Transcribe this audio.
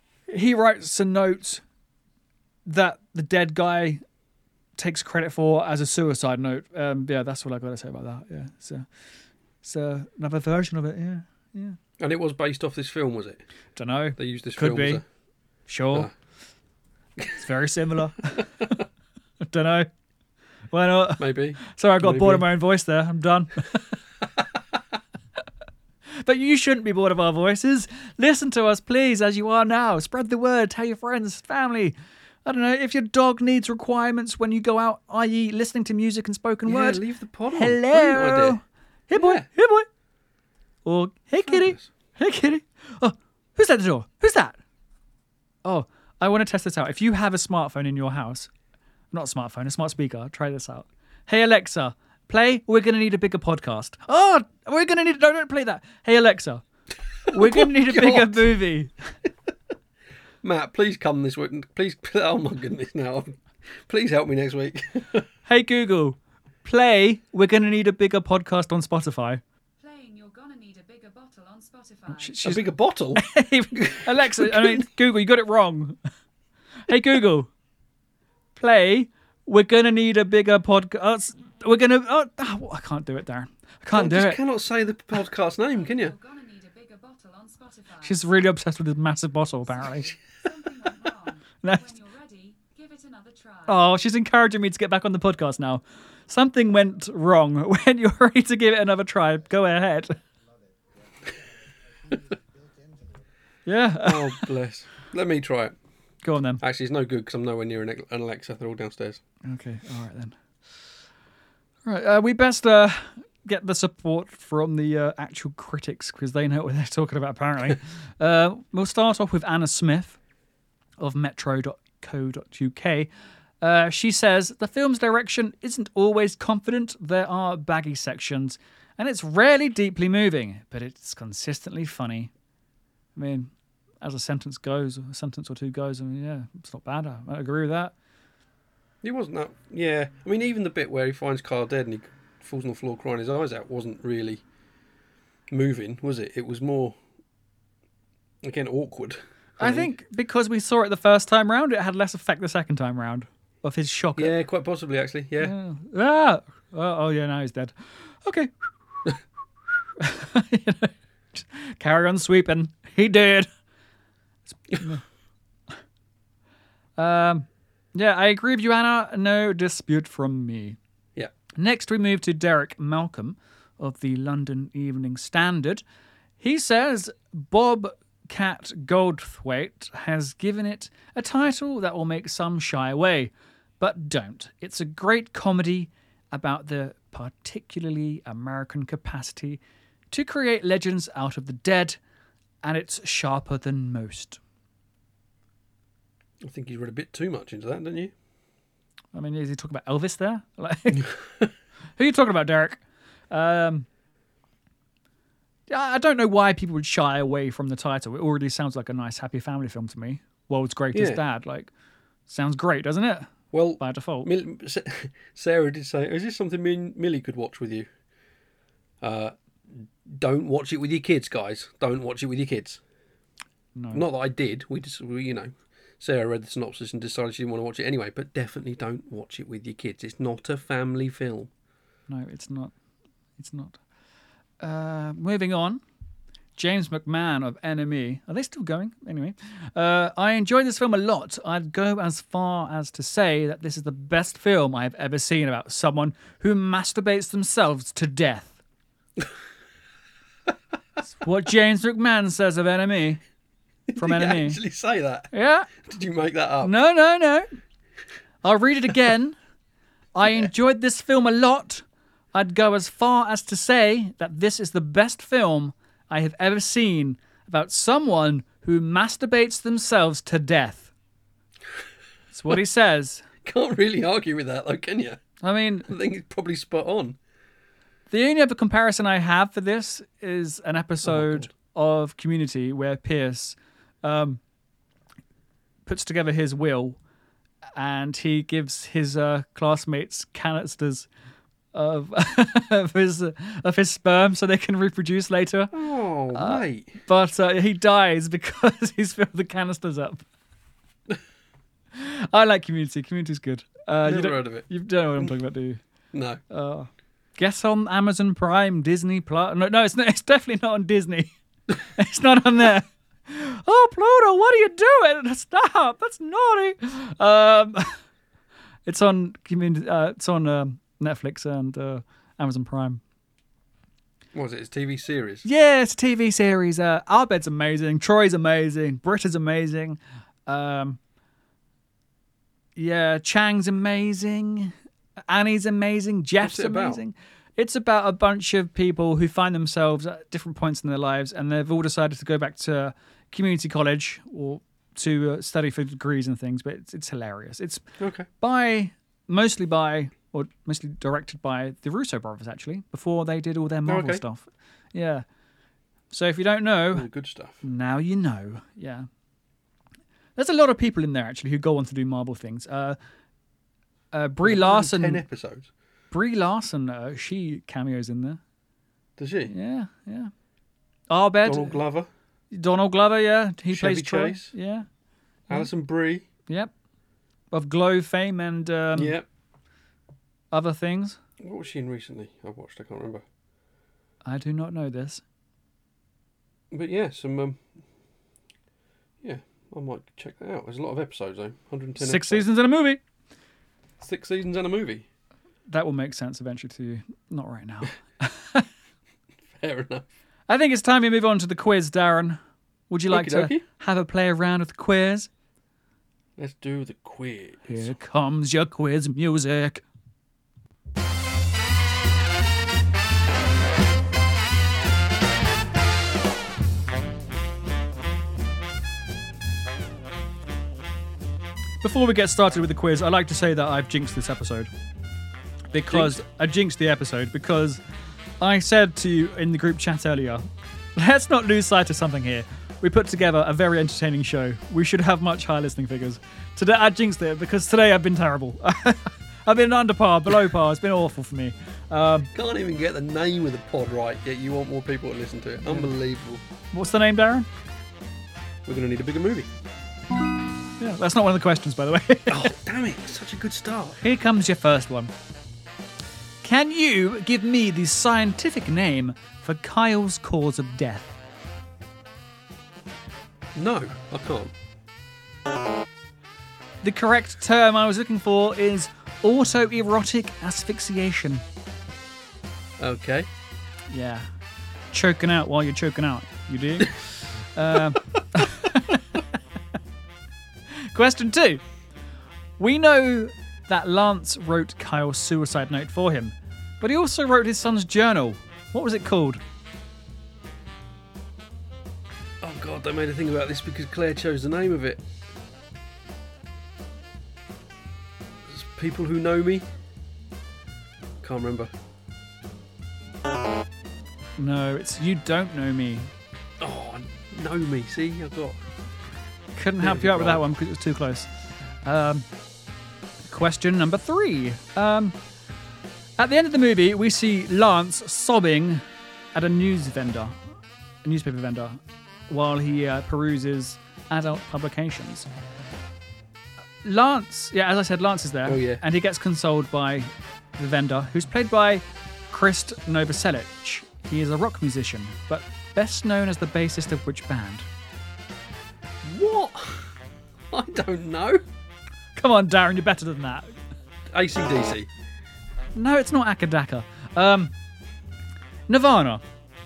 he writes a note that the dead guy takes credit for as a suicide note. Um, yeah, that's what I got to say about that. Yeah, so it's uh, another version of it. Yeah, yeah. And it was based off this film, was it? Don't know. They used this Could film be. a. Sure. Ah. It's very similar. Don't know. Why not? Maybe. Sorry, I got bored of my own voice there. I'm done. but you shouldn't be bored of our voices. Listen to us, please, as you are now. Spread the word. Tell your friends, family. I don't know if your dog needs requirements when you go out, i.e., listening to music and spoken Yeah, word. leave the pod. Hello. Hey boy. Yeah. Hey boy. Or hey kitty. Hey kitty. Oh, who's at the door? Who's that? Oh, I want to test this out. If you have a smartphone in your house, not a smartphone, a smart speaker, try this out. Hey Alexa, play We're Gonna Need a Bigger Podcast. Oh, we're gonna need no, don't play that. Hey Alexa, we're oh gonna need a bigger God. movie. Matt, please come this week. Please. Oh my goodness, now. Please help me next week. Hey Google, play We're Gonna Need a Bigger Podcast on Spotify. Playing You're Gonna Need a Bigger Bottle on Spotify. She- a bigger bottle. Alexa, I mean Google, you got it wrong. Hey Google, play. We're gonna need a bigger podcast. We're gonna. Oh, oh, I can't do it, Darren. I can't You do just it. cannot say the podcast name, can you? You're Gonna Need a Bigger Bottle on Spotify. She's really obsessed with this massive bottle, apparently. Something went wrong. No. When you're ready, give it another try. Oh, she's encouraging me to get back on the podcast now. Something went wrong. When you're ready to give it another try, go ahead. Yeah, Oh bless. Let me try it. go on then. Actually, it's no good because I'm nowhere near an Alexa. They're all downstairs. Okay, all right then. All right, uh, we best uh, get the support from the uh, actual critics because they know what they're talking about. Apparently, uh, we'll start off with Anna Smith of Metro.co.uk. Uh, she says the film's direction isn't always confident. There are baggy sections, and it's rarely deeply moving, but it's consistently funny. I mean, as a sentence goes, a sentence or two goes, I mean, yeah, it's not bad. I, I agree with that. He wasn't that. Yeah, I mean, even the bit where he finds Carl dead and he falls on the floor crying his eyes out wasn't really moving, was it? It was more again awkward. I think because we saw it the first time round, it had less effect the second time round of his shock. Yeah, quite possibly actually. Yeah. Yeah. Ah! Oh, oh, yeah, now he's dead. Okay. You know, carry on sweeping. He did. um, yeah, I agree with you, Anna. No dispute from me. Yeah. Next, we move to Derek Malcolm of the London Evening Standard. He says Bob Cat Goldthwait has given it a title that will make some shy away, but don't. It's a great comedy about the particularly American capacity to create legends out of the dead, and it's sharper than most. I think you read a bit too much into that, didn't you? I mean, is he talking about Elvis there? Like, who are you talking about, Derek? Um, yeah, I don't know why people would shy away from the title. It already sounds like a nice, happy family film to me. World's Greatest Yeah. Dad. Like, sounds great, doesn't it? Well, By default. Mill- Sarah did say, "Is this something me and Millie could watch with you?" Uh, don't watch it with your kids, guys. Don't watch it with your kids. No. Not that I did. We just, we, you know, Sarah read the synopsis and decided she didn't want to watch it anyway. But definitely don't watch it with your kids. It's not a family film. No, it's not. It's not. Uh, moving on. James McMahon of NME. Are they still going? Anyway, uh, I enjoyed this film a lot. I'd go as far as to say that this is the best film I have ever seen about someone who masturbates themselves to death. That's what James McMahon says of Enemy From Enemy. Did you actually say that? Yeah. Did you make that up? No, no, no. I'll read it again. I enjoyed this film a lot. I'd go as far as to say that this is the best film I have ever seen about someone who masturbates themselves to death. That's what he says. Can't really argue with that, though, can you? I mean, I think it's probably spot on. The only other comparison I have for this is an episode of Community where Pierce um, puts together his will and he gives his uh, classmates canisters of of his of his sperm so they can reproduce later. Oh, mate. But uh, he dies because he's filled the canisters up. I like Community. Community's good. Uh, you Never don't, heard of it. You don't know what I'm talking about, do you? No. Uh, guess on Amazon Prime, Disney Plus. No, no, it's not, it's definitely not on Disney. it's not on there. Oh, Pluto, what are you doing? Stop! That's naughty. Um, it's on. Mean uh, it's on um, Netflix and uh, Amazon Prime. What was it? It's a TV series. Yeah, it's a TV series. Uh, Abed's amazing. Troy's amazing. Britt is amazing. Um, yeah, Chang's amazing. Annie's amazing. Jeff's it amazing. It's about a bunch of people who find themselves at different points in their lives, and they've all decided to go back to community college or to uh, study for degrees and things. But it's, it's hilarious. It's Okay. by mostly by or mostly directed by the Russo brothers actually before they did all their Marvel okay. stuff. Yeah. So if you don't know, All good stuff. now you know. Yeah. There's a lot of people in there actually who go on to do Marvel things. Uh, uh, Brie Ten Larson. episodes. Brie Larson. Uh, she cameos in there. Does she? Yeah, yeah. Abed. Donald Glover, Donald Glover. Yeah, he Chevy plays Troy. Chase. Yeah. Alison Brie. Yep. Of Glow fame and um, yeah. other things. What was she in recently? I watched. I can't remember. I do not know this. But yeah, some. Um, yeah, I might check that out. There's a lot of episodes though. 110. Six episodes. seasons in a movie. Six seasons and a movie. That will make sense eventually to you. Not right now. Fair enough. I think it's time we move on to the quiz, Darren. Would you like to Okey-dokey. have a play around with the quiz? Let's do the quiz. Here comes your quiz music. Before we get started with the quiz, I'd like to say that I've jinxed this episode. Because I jinxed the episode because I said to you in the group chat earlier, let's not lose sight of something here. We put together a very entertaining show. We should have much higher listening figures. Today I jinxed it because today I've been terrible. I've been under par, below par. It's been awful for me. Um, Can't even get the name of the pod right, yet you want more people to listen to it. Unbelievable. what's the name, Darren? We're going to need a bigger movie. Yeah, that's not one of the questions, by the way. Oh, damn it. Such a good start. Here comes your first one. Can you give me the scientific name for Kyle's cause of death? No, I can't. The correct term I was looking for is autoerotic asphyxiation. Okay. Yeah. Choking out while you're choking out. You do? um, question two. We know that Lance wrote Kyle's suicide note for him, but he also wrote his son's journal. What was it called? Oh, God, they made a thing about this because Claire chose the name of it. It's People who know me. Can't remember. No, it's You Don't Know Me. Oh, know me. See, I've got. Couldn't help you out with that one because it was too close. Um, question number three. Um, at the end of the movie, we see Lance sobbing at a news vendor, a newspaper vendor, while he uh, peruses adult publications. Lance, yeah, as I said, Lance is there, Oh, yeah. and he gets consoled by the vendor, who's played by Krist Novoselic. He is a rock musician, but best known as the bassist of which band? What? I don't know. Come on, Darren, you're better than that. ACDC. No, it's not Akadaka. Um, Nirvana.